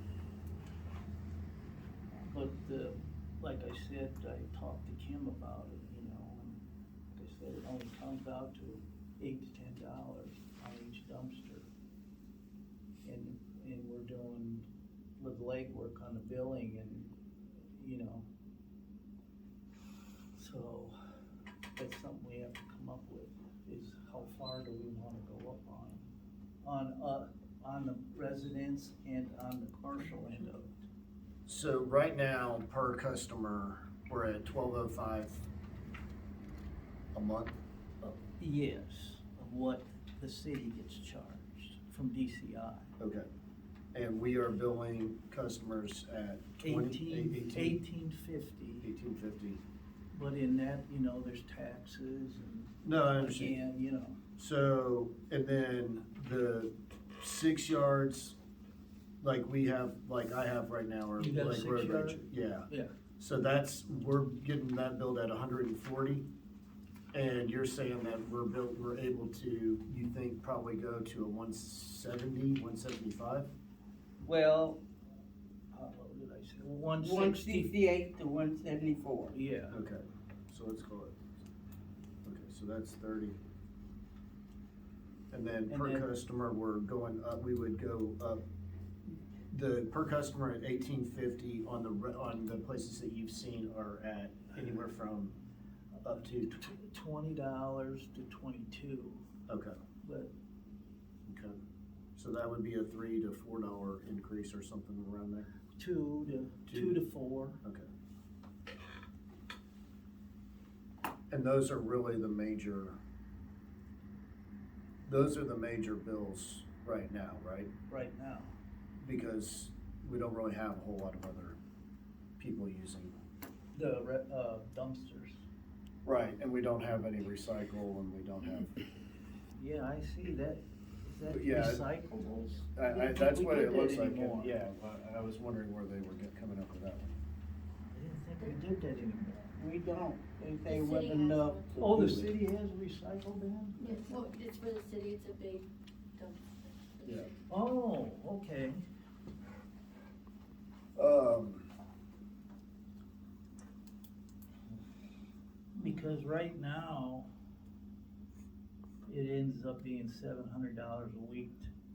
But, uh, like I said, I talked to Kim about it, you know, and like I said, it only comes out to eight to ten dollars on each dumpster. And, and we're doing little legwork on the billing and, you know. So, that's something we have to come up with, is how far do we wanna go up on? On, uh, on the residents and on the commercial end of it. So right now, per customer, we're at twelve oh five a month. Yes, of what the city gets charged from DCI. Okay. And we are billing customers at twenty, Eighteen, eighteen, eighteen eighteen fifty, fifty. but in that, you know, there's taxes and. No, I understand. And, you know, So, and then the six yards, like we have, like I have right now, or You got a like six road yard? rage. Yeah. Yeah. So that's, we're getting that billed at hundred and forty. And you're saying that we're built, we're able to, you think probably go to a 170, 175? well, uh, what did I say, one One sixty, sixty-eight to one seventy-four. yeah, Okay, so let's call it, okay, so that's thirty. And then And per then- customer, we're going up, we would go up, the per customer at eighteen fifty on the, re- on the places that you've seen are at anywhere from up to, tw- tw- twenty dollars to twenty-two, okay, but, okay. So that would be a three to four dollar increase or something around there, two to, two Two. to four. okay. And those are really the major, those are the major bills right now, right? right now. Because we don't really have a whole lot of other people using. The, re- uh, dumpsters. Right, and we don't have any recycle and we don't have, Yeah, I see that, is that But yeah, recyclables? I, I, Didn't that's think what we it did looks that like, anymore. and- yeah, I- I was wondering where they were get- coming up with that one. I didn't think we did that anymore. We don't, they say The it wasn't city has enough. one. Oh, Oh, the the city has recycled them? It's, for- it's for the city, it's a big dump. for the Yeah. city. Oh, okay. Um, Because right now, it ends up being seven hundred dollars a week